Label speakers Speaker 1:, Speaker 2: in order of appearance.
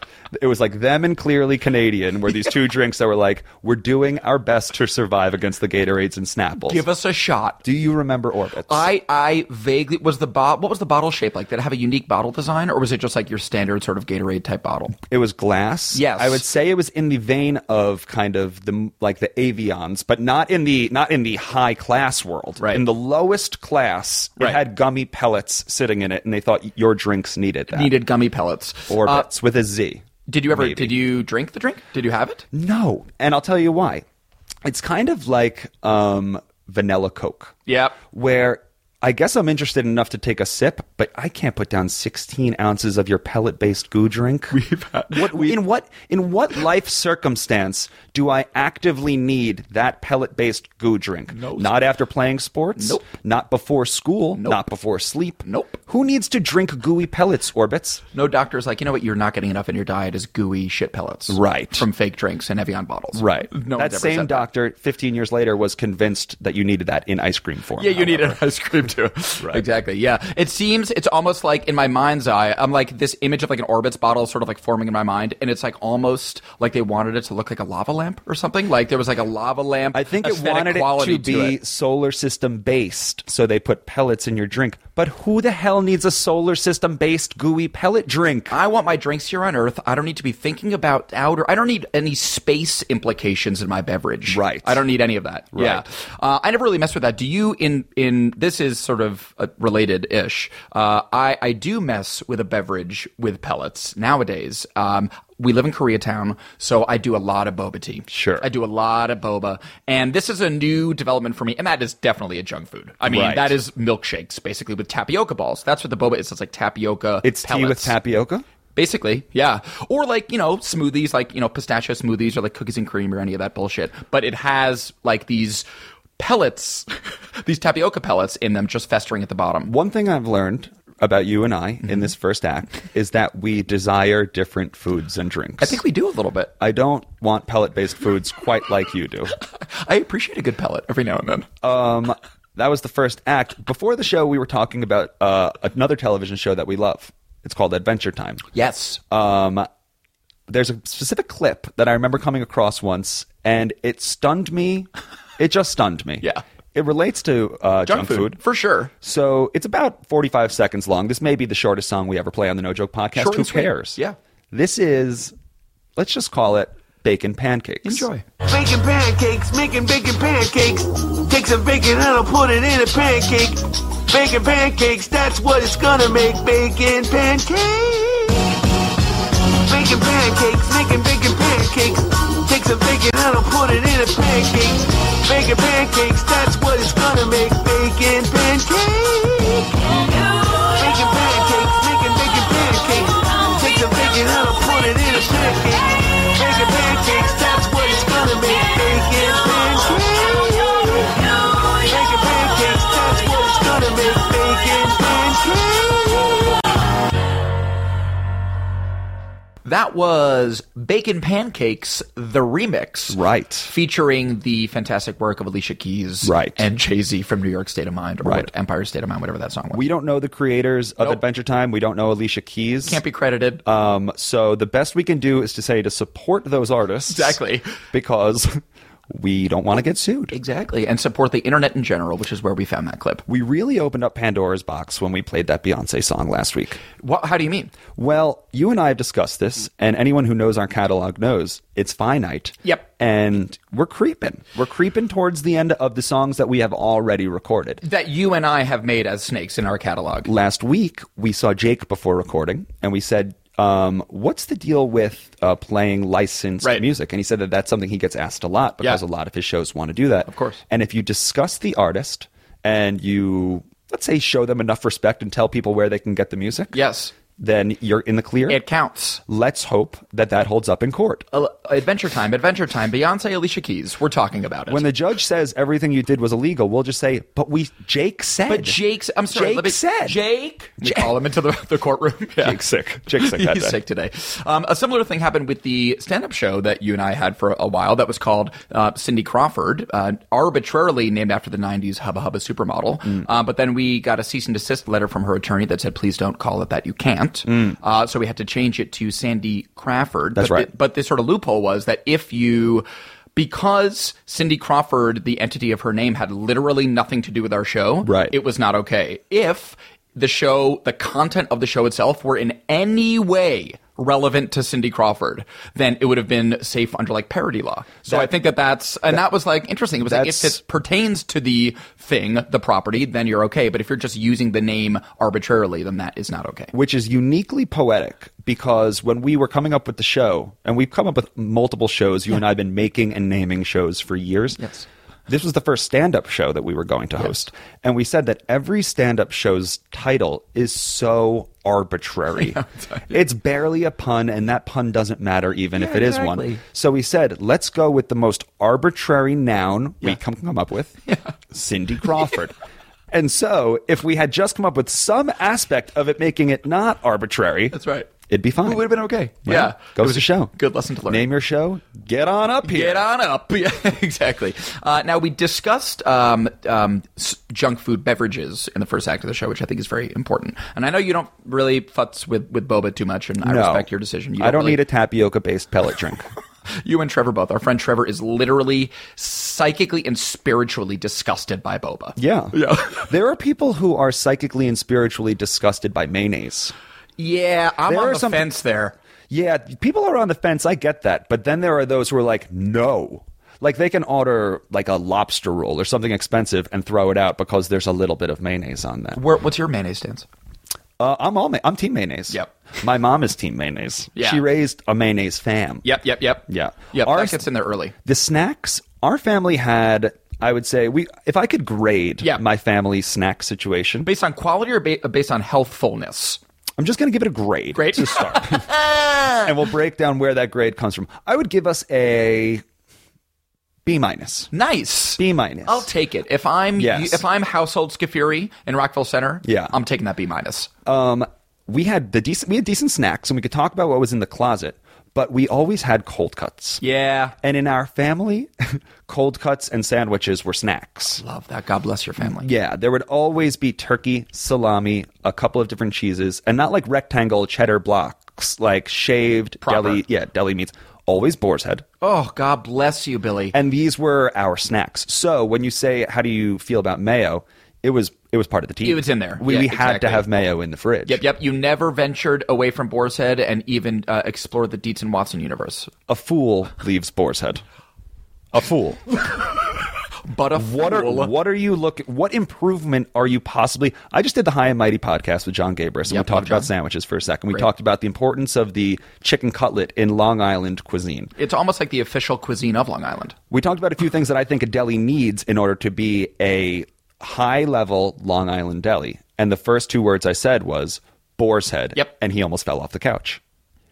Speaker 1: It was like them and clearly Canadian were these two drinks that were like, we're doing our best to survive against the Gatorades and Snapples.
Speaker 2: Give us a shot.
Speaker 1: Do you remember orbits?
Speaker 2: I I vaguely was the bot. What was the bottle shape like? Did it have a unique bottle design, or was it just like your standard sort of Gatorade type bottle?
Speaker 1: it was glass.
Speaker 2: Yes.
Speaker 1: I would say it was in the vein of kind of the like the avions, but not in the not in the high class world.
Speaker 2: Right.
Speaker 1: In the lowest class,
Speaker 2: Right.
Speaker 1: it had gummy pellets sitting in it, and they thought your drinks needed that.
Speaker 2: Needed gummy pellets. Uh,
Speaker 1: orbits with a Z.
Speaker 2: did you ever?
Speaker 1: Maybe.
Speaker 2: Did you drink the drink? Did you have it?
Speaker 1: No, and I'll tell you why. It's kind of like um, vanilla Coke.
Speaker 2: Yep.
Speaker 1: Where I guess I'm interested enough to take a sip, but I can't put down 16 ounces of your pellet-based goo drink. We've had, what, in what in what life circumstance do I actively need that pellet-based goo drink? No, not after playing sports.
Speaker 2: Nope.
Speaker 1: Not before school. Not before sleep.
Speaker 2: Nope.
Speaker 1: Who needs to drink gooey pellets, Orbits?
Speaker 2: No doctor's like, you know what? You're not getting enough in your diet is gooey shit pellets,
Speaker 1: Right.
Speaker 2: From fake drinks and Evian bottles,
Speaker 1: Right.
Speaker 2: No,
Speaker 1: that
Speaker 2: one's ever
Speaker 1: same
Speaker 2: said
Speaker 1: doctor, 15 years later, was convinced that you needed that in ice cream form.
Speaker 2: Yeah, you need
Speaker 1: however.
Speaker 2: an ice cream to. Right. Exactly. Yeah. It seems it's almost like in my mind's eye, I'm like this image of like an Orbitz bottle sort of like forming in my mind, and it's like almost like they wanted it to look like a lava lamp or something. Like there was like a lava lamp.
Speaker 1: I think it
Speaker 2: aesthetic
Speaker 1: wanted it
Speaker 2: quality
Speaker 1: to be
Speaker 2: it.
Speaker 1: solar system based, so they put pellets in your drink. But who the hell needs a solar system based gooey pellet drink?
Speaker 2: I want my drinks here on Earth. I don't need to be thinking about outer. I don't need any space implications in my beverage.
Speaker 1: Right.
Speaker 2: I don't need any of that. Yeah. Uh, I never really mess with that. Do you? In in this is sort of uh, related ish. Uh, I I do mess with a beverage with pellets nowadays. Um, we live in Koreatown, so I do a lot of boba tea.
Speaker 1: Sure.
Speaker 2: I do a lot of boba, and this is a new development for me. And that is definitely a junk food. I mean,
Speaker 1: Right.
Speaker 2: that is milkshakes basically with tapioca balls. That's what the boba is. It's like tapioca.
Speaker 1: It's tea with
Speaker 2: pellets.
Speaker 1: tapioca.
Speaker 2: Basically, yeah. Or like, you know, smoothies, like, you know, pistachio smoothies or like cookies and cream or any of that bullshit. But it has like these pellets, these tapioca pellets in them just festering at the bottom.
Speaker 1: One thing I've learned about you and I
Speaker 2: Mm-hmm.
Speaker 1: in this first act is that we desire different foods and drinks.
Speaker 2: I think we do a little bit.
Speaker 1: I don't want pellet based foods quite like you do.
Speaker 2: I appreciate a good pellet every now and then. Uh,
Speaker 1: Um, that was the first act. Before the show, we were talking about uh, another television show that we love. It's called Adventure Time.
Speaker 2: yes.
Speaker 1: Um, there's a specific clip that I remember coming across once, and it stunned me. It just stunned me.
Speaker 2: Yeah.
Speaker 1: It relates to uh, junk, food.
Speaker 2: For sure.
Speaker 1: So it's about 45 seconds long. This may be the shortest song we ever play on the No Joke podcast.
Speaker 2: Short
Speaker 1: Who
Speaker 2: and sweet.
Speaker 1: cares?
Speaker 2: Yeah.
Speaker 1: This is, let's just call it bacon pancakes.
Speaker 2: Enjoy.
Speaker 3: Baking pancakes, making bacon pancakes. Take some bacon and I'll put it in a pancake. Bacon pancakes, that's what it's gonna make. Bacon pancakes. Bacon pancakes, making bacon pancakes. Take some bacon and I'll put it in a pancake. Bacon pancakes, that's what it's gonna make. Bacon pancakes. Bacon pancakes, making bacon pancakes. Take some bacon and I'll put it in a pancake. Bacon pancakes, that's what it's gonna make. Bacon pancakes. Bacon pancakes, that's what it's gonna make. Bacon pancakes.
Speaker 2: That was Bacon Pancakes, the remix.
Speaker 1: Right.
Speaker 2: Featuring the fantastic work of Alicia Keys
Speaker 1: Right.
Speaker 2: and Jay Z from New York State of Mind or
Speaker 1: Right.
Speaker 2: what- Empire State of Mind, whatever that song was.
Speaker 1: We don't know the creators of
Speaker 2: Nope.
Speaker 1: Adventure Time. We don't know Alicia Keys.
Speaker 2: can't be credited.
Speaker 1: Um, so the best we can do is to say to support those artists.
Speaker 2: Exactly.
Speaker 1: Because we don't want to get sued.
Speaker 2: Exactly, and support the internet in general, which is where we found that clip.
Speaker 1: We really opened up Pandora's box when we played that Beyonce song last week.
Speaker 2: What, how do you mean?
Speaker 1: Well, you and I have discussed this, and anyone who knows our catalog knows it's finite.
Speaker 2: Yep.
Speaker 1: And we're creeping. We're creeping towards the end of the songs that we have already recorded.
Speaker 2: That you and I have made as snakes in our catalog.
Speaker 1: Last week, we saw Jake before recording, and we said, um, What's the deal with uh, playing licensed
Speaker 2: Right.
Speaker 1: music? And he said that that's something he gets asked a lot because
Speaker 2: Yeah.
Speaker 1: a lot of his shows want to do that. Of
Speaker 2: course.
Speaker 1: And if you discuss the artist and you, let's say, show them enough respect and tell people where they can get the music.
Speaker 2: Yes.
Speaker 1: Then you're in the clear.
Speaker 2: It counts.
Speaker 1: Let's hope that that holds up in court.
Speaker 2: Al- Adventure Time, Adventure Time, Beyonce, Alicia Keys. We're talking about it.
Speaker 1: When the judge says everything you did was illegal, we'll just say, "But we, Jake said."
Speaker 2: but Jake's, I'm sorry,
Speaker 1: Jake
Speaker 2: let me,
Speaker 1: said.
Speaker 2: Jake. We call him into the, the courtroom. Yeah.
Speaker 1: Jake's sick. Jake's sick that
Speaker 2: He's
Speaker 1: day.
Speaker 2: sick today. Um, a similar thing happened with the stand-up show that you and I had for a while. That was called uh, Cindy Crawford, uh, arbitrarily named after the '90s Hubba Hubba supermodel.
Speaker 1: Mm.
Speaker 2: Uh, but then we got a cease and desist letter from her attorney that said, "Please don't call it that. You can't." Uh, so we had to change it to Sandy Crawford.
Speaker 1: Mm. That's
Speaker 2: but
Speaker 1: right.
Speaker 2: The, but this sort of loophole was that if you because Cindy Crawford, the entity of her name, had literally nothing to do with our show,
Speaker 1: Right.
Speaker 2: it was not okay. If the show, the content of the show itself were in any way relevant to Cindy Crawford, then it would have been safe under like parody law. So I think that that's, and that, was like interesting. It was like if
Speaker 1: That's-
Speaker 2: it pertains to the thing, the property, then you're okay. But if you're just using the name arbitrarily, then that is not okay.
Speaker 1: which is uniquely poetic because when we were coming up with the show, and we've come up with multiple shows, you and I have been making and naming shows for years.
Speaker 2: Yes.
Speaker 1: This was the first stand up show that we were going to host. And we said that every stand up show's title is so arbitrary. it's barely a pun, and that pun doesn't matter even if it is
Speaker 2: exactly.
Speaker 1: one. So we said, let's go with the most arbitrary noun we can come up with Cindy Crawford. And so, if we had just come up with some aspect of it making it not arbitrary,
Speaker 2: That's right.
Speaker 1: it'd be fine.
Speaker 2: It would have been okay.
Speaker 1: Well,
Speaker 2: yeah. It
Speaker 1: goes
Speaker 2: was
Speaker 1: to
Speaker 2: a
Speaker 1: show.
Speaker 2: Good lesson to learn.
Speaker 1: Name your show. Get on up here.
Speaker 2: Get on up. Yeah, exactly. Uh, now, we discussed um, um, s- junk food beverages in the first act of the show, which I think is very important. And I know you don't really futz with, with boba too much, and I
Speaker 1: No.
Speaker 2: respect your decision. You
Speaker 1: I don't
Speaker 2: really-
Speaker 1: need a tapioca based pellet drink.
Speaker 2: You and Trevor both. Our friend Trevor is literally psychically and spiritually disgusted by boba.
Speaker 1: Yeah.
Speaker 2: Yeah.
Speaker 1: there are people who are psychically and spiritually disgusted by mayonnaise.
Speaker 2: Yeah, I'm
Speaker 1: There
Speaker 2: on
Speaker 1: are
Speaker 2: the
Speaker 1: some-
Speaker 2: fence there.
Speaker 1: Yeah, people are on the fence. I get that. But then there are those who are like, no. Like they can order like a lobster roll or something expensive and throw it out because there's a little bit of mayonnaise on that.
Speaker 2: Where, what's your mayonnaise stance?
Speaker 1: Uh, I'm all ma- I'm team mayonnaise.
Speaker 2: Yep.
Speaker 1: My mom is team mayonnaise.
Speaker 2: Yeah.
Speaker 1: She raised a mayonnaise fam.
Speaker 2: Yep, yep, yep.
Speaker 1: Yeah.
Speaker 2: Yep,
Speaker 1: Ours-
Speaker 2: that gets in there early.
Speaker 1: The snacks, our family had, I would say, we if I could grade
Speaker 2: Yeah.
Speaker 1: my family's snack situation,
Speaker 2: Based on quality or ba- based on healthfulness?
Speaker 1: I'm just going to give it a grade.
Speaker 2: Great.
Speaker 1: To start. and we'll break down where that grade comes from. I would give us a B minus.
Speaker 2: Nice.
Speaker 1: B minus.
Speaker 2: I'll take it. If I'm
Speaker 1: Yes.
Speaker 2: if I'm household Scafuri in Rockville Center,
Speaker 1: Yeah.
Speaker 2: I'm taking that B minus.
Speaker 1: um, we had the decent we had decent snacks and we could talk about what was in the closet, but we always had cold cuts.
Speaker 2: Yeah.
Speaker 1: And in our family, cold cuts and sandwiches were snacks.
Speaker 2: Love that. God bless your family.
Speaker 1: Yeah, there would always be turkey, salami, a couple of different cheeses, and not like rectangle cheddar blocks, like shaved
Speaker 2: Proper.
Speaker 1: deli, yeah, deli meats. Always boar's head.
Speaker 2: Oh, God bless you, Billy.
Speaker 1: And these were our snacks. So when you say how do you feel about mayo, it was it was part of the team.
Speaker 2: It was in there.
Speaker 1: We,
Speaker 2: Yeah,
Speaker 1: we had
Speaker 2: exactly.
Speaker 1: to have mayo in the fridge.
Speaker 2: Yep, yep. You never ventured away from Boar's Head and even uh, explored the Dietz and Watson universe.
Speaker 1: A fool leaves boar's head. A fool.
Speaker 2: But a
Speaker 1: What are
Speaker 2: fool.
Speaker 1: what are you looking? What improvement are you possibly? I just did the High and Mighty podcast with John Gabris, and
Speaker 2: Yep,
Speaker 1: we talked
Speaker 2: John.
Speaker 1: about sandwiches for a second. We talked about the importance of the chicken cutlet in Long Island cuisine.
Speaker 2: It's almost like the official cuisine of Long Island.
Speaker 1: We talked about a few things that I think a deli needs in order to be a high level Long Island deli. And the first two words I said was boar's head.
Speaker 2: Yep.
Speaker 1: And he almost fell off the couch.